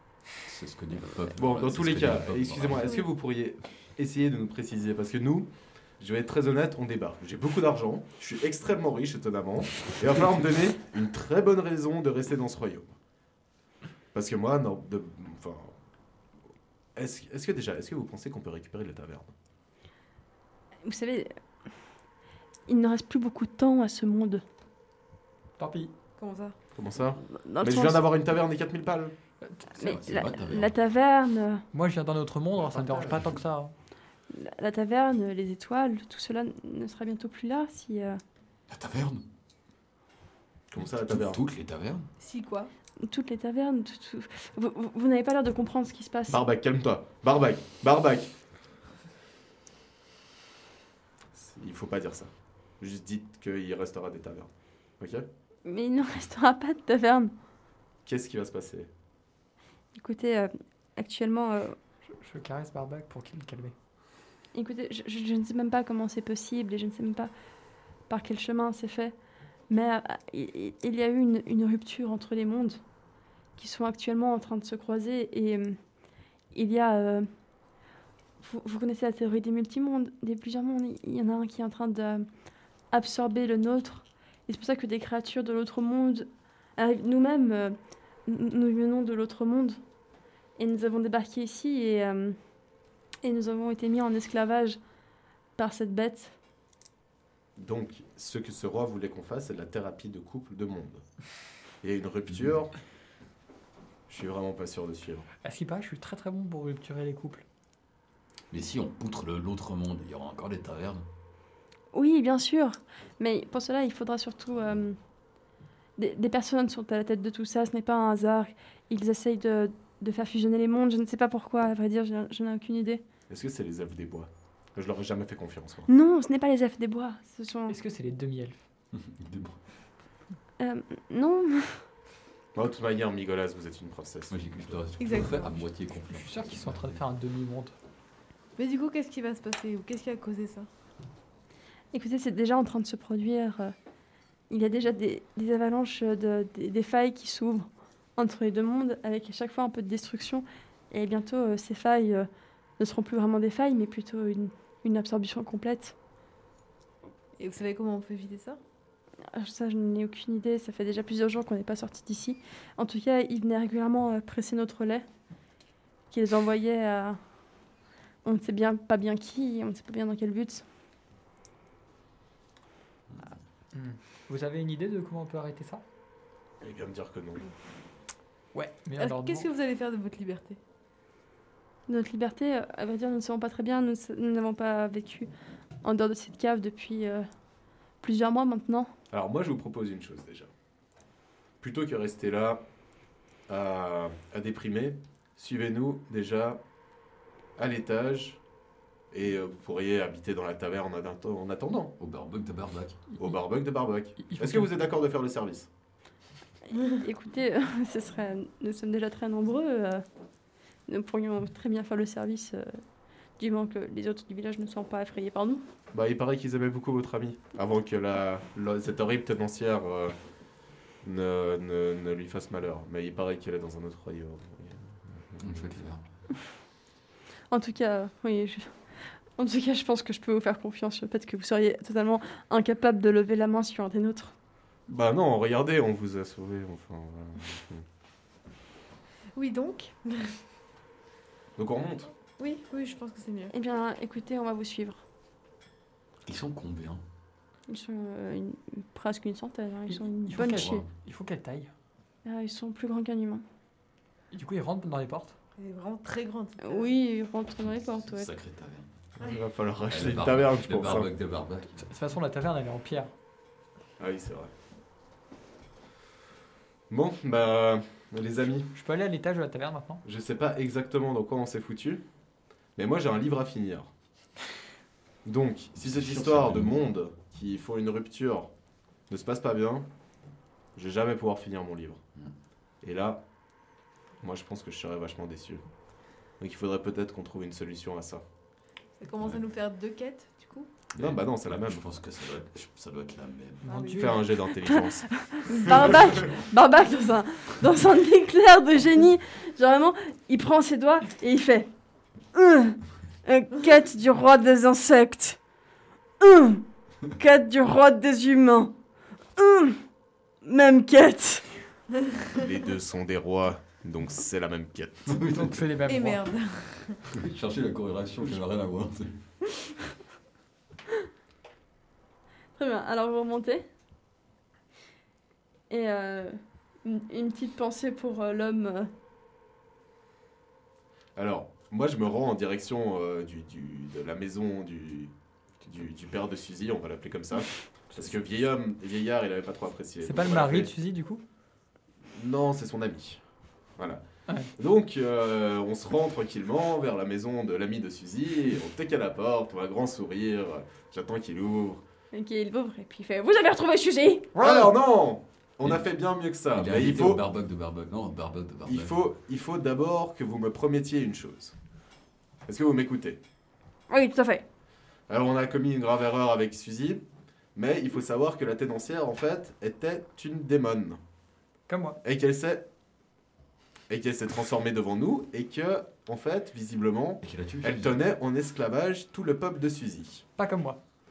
C'est ce que dit le peuple. Bon, Voilà, dans c'est tous ce les que dit le cas, peuple. excusez-moi, est-ce que vous pourriez essayer de nous préciser Parce que nous, je vais être très honnête, on débarque. J'ai beaucoup d'argent, je suis extrêmement riche, étonnamment, et il va falloir me donner une très bonne raison de rester dans ce royaume. Parce que moi, non, de- enfin. Est-ce est-ce que déjà, est-ce que vous pensez qu'on peut récupérer la taverne Vous savez, euh, il ne reste plus beaucoup de temps à ce monde. Tant pis. euh, Comment ça Comment ça Dans le Mais je sens- viens d'avoir une taverne et 4000 balles mais C'est la, pas ta la taverne, euh, Moi je viens d'un autre monde, alors ça me dérange pas tant que ça. hein. la, la taverne, les étoiles, tout cela n- ne sera bientôt plus là si euh, La taverne Comment ça, la Tout- taverne Toutes les tavernes Si quoi toutes les tavernes. tout- tout- Vous, vous- vous n'avez pas l'air de comprendre ce qui se passe. Barbac, calme-toi. Barbac, Barbac. Il faut pas dire ça. Juste dites qu'il restera des tavernes. Ok Mais il ne restera pas de taverne. Qu'est-ce qui va se passer Écoutez, euh, actuellement, euh, Je, je caresse Barbac pour qu'il me calme. écoutez, je, je- je ne sais même pas comment c'est possible et je ne sais même pas par quel chemin c'est fait. Mais euh, il, il y a eu une, une rupture entre les mondes qui sont actuellement en train de se croiser et euh, il y a. euh, vous, vous connaissez la théorie des multimondes, des plusieurs mondes. Il y en a un qui est en train d'absorber le nôtre. Et c'est pour ça que des créatures de l'autre monde arrivent. Nous-mêmes, euh, nous nous venons de l'autre monde. Et nous avons débarqué ici et, euh, et nous avons été mis en esclavage par cette bête. Donc, ce que ce roi voulait qu'on fasse, c'est de la thérapie de couple de monde. Il y a une rupture. Je suis vraiment pas sûr de suivre. À ce qui paraît, je suis très très bon pour rupturer les couples. Mais si on poutre le- l'autre monde, il y aura encore des tavernes. Oui, bien sûr, mais pour cela, il faudra surtout... euh, des, des personnes sont à la tête de tout ça, ce n'est pas un hasard. Ils essayent de, de faire fusionner les mondes, je ne sais pas pourquoi, à vrai dire, je, je n'ai aucune idée. Est-ce que c'est les elfes des bois Je leur ai jamais fait confiance. moi. Non, ce n'est pas les elfes des bois, ce sont... Est-ce que c'est les demi-elfes Moi, euh, non, Moi, de toute manière, Migolas, vous êtes une princesse. j'ai- je dois je dois Exactement. faire à moitié confiance. Je suis sûr qu'ils sont en train de faire un demi-monde. Mais du coup, qu'est-ce qui va se passer Ou qu'est-ce qui a causé ça Écoutez, c'est déjà en train de se produire. euh, Il y a déjà des, des avalanches, euh, de, des, des failles qui s'ouvrent entre les deux mondes, avec à chaque fois un peu de destruction. Et bientôt, euh, ces failles euh, ne seront plus vraiment des failles, mais plutôt une, une absorption complète. Et vous savez comment on peut éviter ça Ah, Ça, je n'ai aucune idée. Ça fait déjà plusieurs jours qu'on n'est pas sorti d'ici. En tout cas, ils venaient régulièrement euh, presser notre lait, qu'ils envoyaient à... On ne sait bien pas bien qui, on ne sait pas bien dans quel but. Hmm. Vous avez une idée de comment on peut arrêter ça Il vient me dire que non. Ouais. Mais Alors, alors, Qu'est-ce que vous allez faire de votre liberté Notre liberté, euh, à vrai dire, nous ne savons pas très bien. Nous s- nous n'avons pas vécu en dehors de cette cave depuis euh, plusieurs mois maintenant. Alors moi, je vous propose une chose déjà. Plutôt que rester là à, à déprimer, suivez-nous déjà à l'étage et euh, vous pourriez habiter dans la taverne en atten- en attendant, Au barbuck de barbac. au barbuck de barbuck. Il- il faut Est-ce que vous êtes d'accord de faire le service Écoutez, euh, ce serait, nous sommes déjà très nombreux. euh, nous pourrions très bien faire le service, euh, du moment que les autres du village ne sont pas effrayés par nous. Bah, il paraît qu'ils aimaient beaucoup votre ami, avant que la, la- cette horrible tenancière euh, ne, ne- ne lui fasse malheur. Mais il paraît qu'elle est dans un autre royaume. Je vais le faire. En tout cas, euh, oui, je... en tout cas, je pense que je peux vous faire confiance sur le fait que vous seriez totalement incapable de lever la main sur un des nôtres. Bah non, regardez, on vous a sauvé. Enfin, voilà. Oui, donc Donc on remonte. Oui, oui, je pense que c'est mieux. Eh bien, écoutez, on va vous suivre. Ils sont combien Ils sont euh, une- presque une centaine. hein. Ils sont une Il faut bonne qu'elle- chier. Il faut qu'elle taille. Ah, ils sont plus grands qu'un humain. Et du coup, il rentre dans les portes. Elle est vraiment très grande. cette Euh, table. Oui, ils rentrent dans les portes. ouais. Sacré taverne. Il va falloir racheter Le Ah, une bar- taverne, je Le pense. hein. barbec de barbec. De toute façon, la taverne, elle est en pierre. Ah oui, c'est vrai. Bon, bah, les amis, Je peux aller à l'étage de la taverne maintenant je sais pas exactement dans quoi on s'est foutu, mais moi j'ai un livre à finir. Donc, si cette histoire de monde qui font une rupture ne se passe pas bien, je vais jamais pouvoir finir mon livre. Et là, moi je pense que je serais vachement déçu. Donc il faudrait peut-être qu'on trouve une solution à ça. Ça commence à nous faire deux quêtes, du coup. Non, bah non, c'est la même. Je pense que ça doit être, ça doit être la même. Ah Mon oui. dieu. Faire un jet d'intelligence. Barbac, Barbac dans un, dans un éclair de génie. Genre vraiment, il prend ses doigts et il fait Hum, euh, Quête du roi des insectes. Hum, Quête du roi des humains. Hum, Même quête. les deux sont des rois, donc c'est la même quête. Donc, c'est les Ah, mêmes. Et rois. merde. Chercher la corrélation, j'avais rien à voir. Très bien, alors vous remontez. Et euh, une, une petite pensée pour euh, l'homme. euh, Alors, moi, je me rends en direction euh, du, du- de la maison du, du, du père de Suzy, on va l'appeler comme ça. Parce que vieil homme, vieillard, il avait pas trop apprécié. C'est Donc, pas le on va mari, l'appeler- tu dis, du coup Non, c'est son ami. Voilà. Ouais. Donc, euh, on se rend tranquillement vers la maison de l'ami de Suzy, et on toque à la porte, on a un grand sourire, j'attends qu'il ouvre. Ok, il ouvre et puis il fait Vous avez retrouvé Suzy Alors non On a Il- fait bien mieux que ça. il Ah, mais a il invité faut, au barbec de barbec. Non, au barbec de barbec. il faut, il faut d'abord que vous me promettiez une chose. Est-ce que vous m'écoutez Oui, tout à fait. Alors on a commis une grave erreur avec Suzy, mais il faut savoir que la tenancière en fait était une démone Comme moi. et qu'elle s'est et qu'elle s'est transformée devant nous et que en fait visiblement Et qu'il a tué. elle tenait en esclavage tout le peuple de Suzy. Pas comme moi.